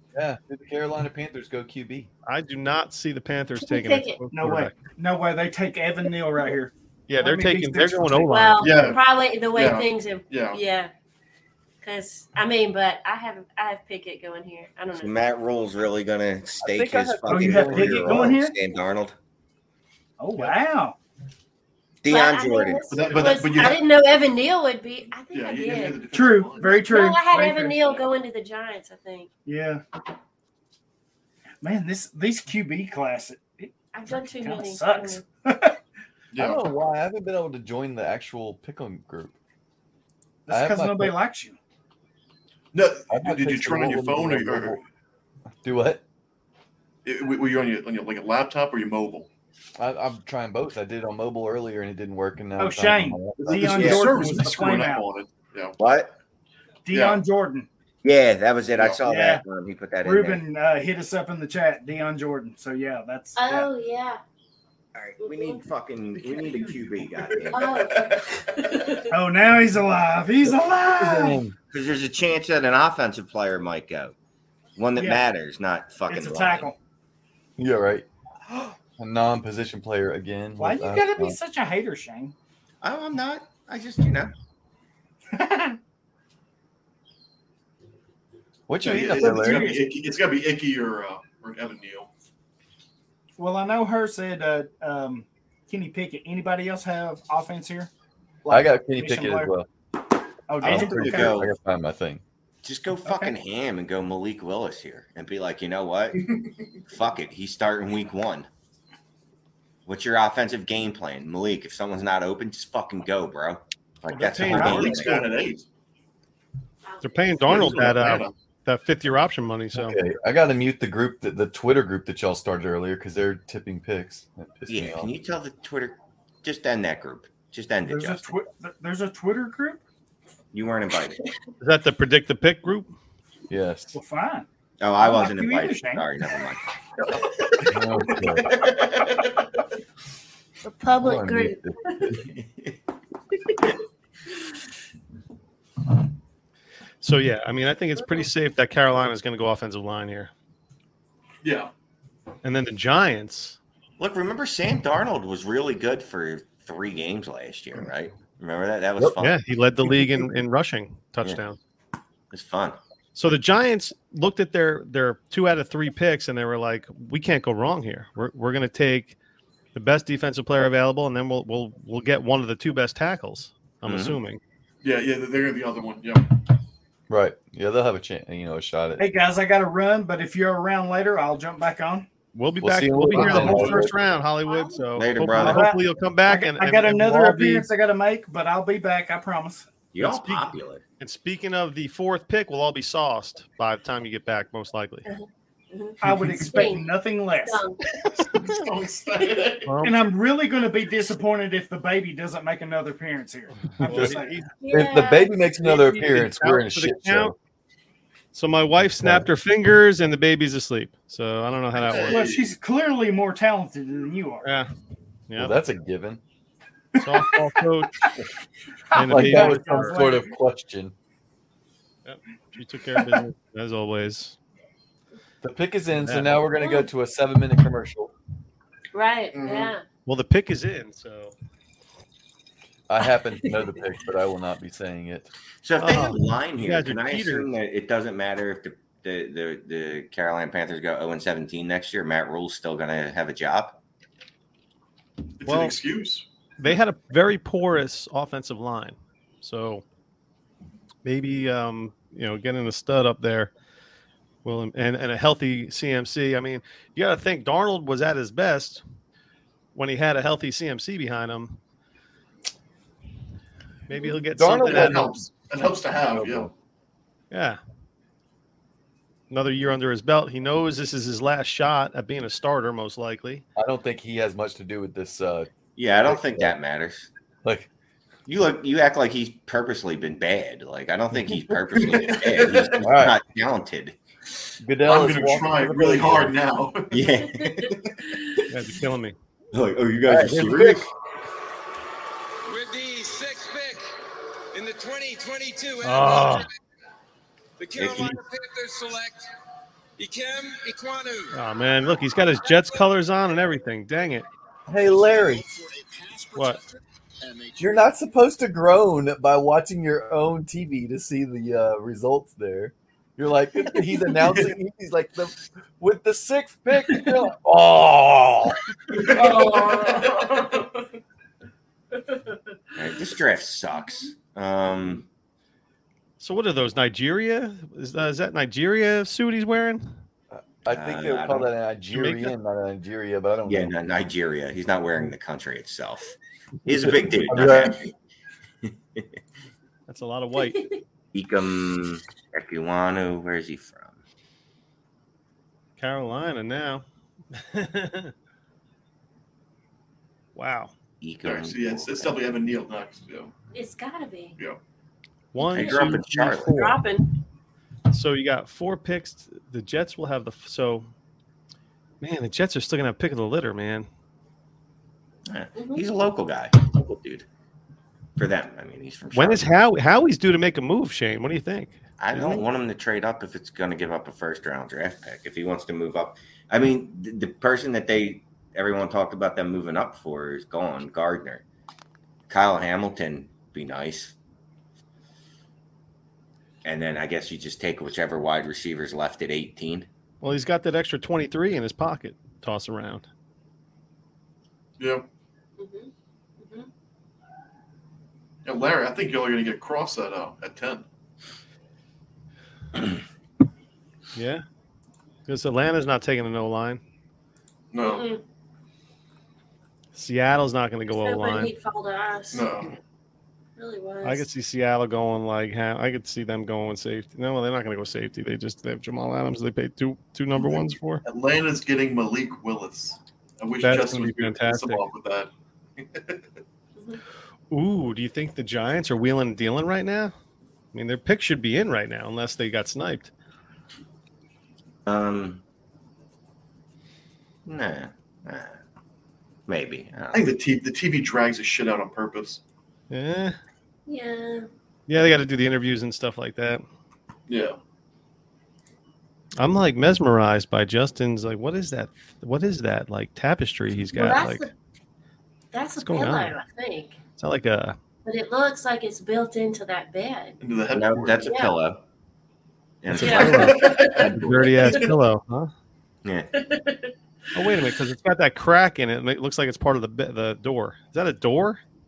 Yeah. Did the Carolina Panthers go QB? I do not see the Panthers Can we taking take it. it? no way, no way, they take Evan Neal right here. Yeah, they're Let me taking. fix They're this going O real line. Well, Yeah. probably the way Yeah. things have. Yeah. Yeah. Because I mean, but I have I have Pickett going here. I don't So know. Matt Rule's really gonna stake think I his have- Oh, fucking you have career Pickett on going here? Sam Darnold. Oh wow, But I Deion knew Jordan. this But that- but that- was- but you I have- didn't know Evan Neal would be. I think Yeah, I you didn't have the did. defensive true, line. very true. No, I had Very Evan true. Neal going to the Giants. I think Yeah, man, this these QB class, it, it I've done too kind of many. sucks. I Yeah. don't know why I haven't been able to join the actual pick'em group. I That's have because my- nobody likes you. No, I've not did you fixed the turn on your mobile- phone or, mobile- or Do what? it- were you on your on your like a laptop or your mobile? I, I'm trying both. I did on mobile earlier and it didn't work, and now Oh, it's not on shame. my- Leon Yeah. Jordan was the flameout. What? Deion Jordan. Yeah, that was it. I saw Yeah. that when he put that in Ruben uh, hit us up in the chat. Deion Jordan. So yeah, that's. Oh yeah. All right, we need fucking. We need a QB, Oh, Oh. yeah. Oh, now he's alive. He's alive. Because there's a chance that an offensive player might go, one that Yeah. matters, not fucking. It's a lying. tackle. Yeah, right. A non-position player again. Why you with, uh, gotta be uh, such a hater, Shane? Oh, I'm not. I just, you know. What Yeah, you eating it- up it's there, gotta Larry? be icky. It's got to be icky or uh, or Evan Neal. Well, I know her said uh, um, Kenny Pickett. Anybody else have offense here? I got Kenny position Pickett player? as well. Oh, I did you? don't think Okay. so. I gotta find my thing. Just go fucking ham and go Malik Willis here and be like, you know what? Fuck it. He's starting week one. What's your offensive game plan, Malik? If someone's not open, just fucking go, bro. Like that's the paying whole Darnold. game. Malik's going at eight. They're paying Darnold that uh, that fifth year option money. So Okay, I gotta mute the group that the Twitter group that y'all started earlier because they're tipping picks. That pissed me Yeah, off. can you tell the Twitter? Just end that group. Just end it, There's a Justin. twi- th- there's a Twitter group. you weren't invited. is that the predict the pick group? Yes. Well, fine. Oh, I I'm not wasn't you invited. either, Shane. Sorry, never mind. Okay. The Hold public on, group. So yeah, I mean, I think it's Uh-huh. pretty safe that Carolina is going to go offensive line here, Yeah, and then the Giants. Look, remember Sam Darnold was really good for three games last year, right? Remember that? That was fun. Yeah, he led the league in, in rushing touchdown. It was fun. So the Giants looked at their their two out of three picks and they were like, we can't go wrong here. We're, we're going to take the best defensive player available, and then we'll we'll we'll get one of the two best tackles. I'm Mm-hmm. Mhm. assuming. yeah, yeah. They're going to the other one. Yeah, Right. Yeah, they'll have a chance. You know, a shot at. Hey guys, I got to run, but if you're around later, I'll jump back on. We'll be We'll back. see you We'll be here the later, whole Hollywood. first round, Hollywood. So Later, hopefully, brother. hopefully you'll come back. I, and I got and- and another we'll all be- appearance I got to make, but I'll be back. I promise. You're Let's all speak- popular. And speaking of the fourth pick, we'll all be sauced by the time you get back, most likely. I would expect Same. nothing less. Done. so excited. Well, And I'm really going to be disappointed if the baby doesn't make another appearance here. I'm just well, saying. If the Yeah. baby makes another Yeah. appearance, we're in a Out for the shit count. show. so my wife snapped her fingers, and the baby's asleep. So I don't know how that works. Well, she's clearly more talented than you are. Yeah, Well, yeah. that's a given. Softball coach. And the Like baby that was was some her. sort of question. She took care of business as always. The pick is in, so Yeah. now we're gonna go to a seven-minute commercial. Right. Mhm. Yeah. Well, the pick is in, so I happen to know the pick, but I will not be saying it. So if they Oh, have a line you here, guys are can I cheaters. assume that it doesn't matter if the the, the, the Carolina Panthers go 0 17 next year? Matt Rule's still going to have a job. It's Well- an excuse. they had a very porous offensive line. So maybe um, you know, getting a stud up there will and, and a healthy CMC. I mean, you gotta think Darnold was at his best when he had a healthy CMC behind him. Maybe he'll get something Darnold out That of helps. That helps to have. Yeah. Yeah. Another year under his belt. He knows this is his last shot at being a starter, most likely. I don't think he has much to do with this. Uh, Yeah, I don't think that matters. like, You look, you act like he's purposely been bad. Like I don't think he's purposely been bad. He's just All right. not talented. Goodell I'm is going to walking try over the really field. hard now. Yeah. Yeah, you're killing me. like, oh, you All guys right, are here's the serious? pick. With the sixth pick in the 2022 NFL Ah. draft, the Carolina Panthers select Ikem Iquanu. Oh man, look, he's got his Jets colors on and everything. Dang it. Hey, Larry, What? you're not supposed to groan by watching your own TV to see the uh, results there. You're like, he's announcing, he's like, the, with the sixth pick, and Uh, you're like, oh, All right, Uh, this draft sucks. Um, So what are those? Nigeria? Is that, is that Nigeria suit he's wearing? I think they Uh, I would call don't- that a Nigerian, not a Nigeria, but I don't yeah, know. no, Nigeria. He's not wearing the country itself. He's a big dude. All right. That's a lot of white. Ikem Ekiwanu, where is he from? Carolina now. Wow. All right, so yeah, it's, it's definitely Evan Neal next. Yeah. It's gotta be. yeah. One, Hey, two, drop it, three, Charlotte. four. Dropping. So you got four picks. The Jets will have the so. Man, the Jets are still gonna have pick of the litter, man. Mm-hmm. He's a local guy, local dude. For them, I mean, he's from. When Charlotte. is Howie? Howie's due to make a move, Shane? What do you think? I don't want him to trade up if it's going to give up a first round draft pick. If he wants to move up, I mean, the, the person that they everyone talked about them moving up for is gone. Gardner, Kyle Hamilton, be nice. And then I guess you just take whichever wide receivers left at eighteen. Well, he's got that extra twenty three in his pocket. Toss around. Yeah. Mm-hmm. Yeah, Larry, I think you're only going to get cross at uh, at ten. Yeah. Because Atlanta's not taking an O line. No. Seattle's not going to go O Hoping line. he'd fall to us. No. Really was. I could see Seattle going like ha- I could see them going with safety. No, they're not going to go safety. They just they have Jamal Adams. They paid two two number ones for. Atlanta's getting Malik Willis. I wish That's Justin gonna was be going to piss him fantastic. off with that. Ooh, do you think the Giants are wheeling and dealing right now? I mean, their pick should be in right now, unless they got sniped. Um, nah, nah, maybe. I I think the T- the TV drags the shit out on purpose. Yeah, Yeah. Eh, yeah, they got to do the interviews and stuff like that. Yeah. I'm like mesmerized by Justin's like, what is that? What is that like tapestry he's Well, got? that's like, the that's a going pillow, on? I think. it's not like a But it looks like it's built into that bed. Into the no, that's a Yeah. pillow. And That's it's a dirty ass pillow, huh? Yeah. Oh wait a minute, because it's got that crack in it. and It looks like it's part of the be- the door. Is that a door?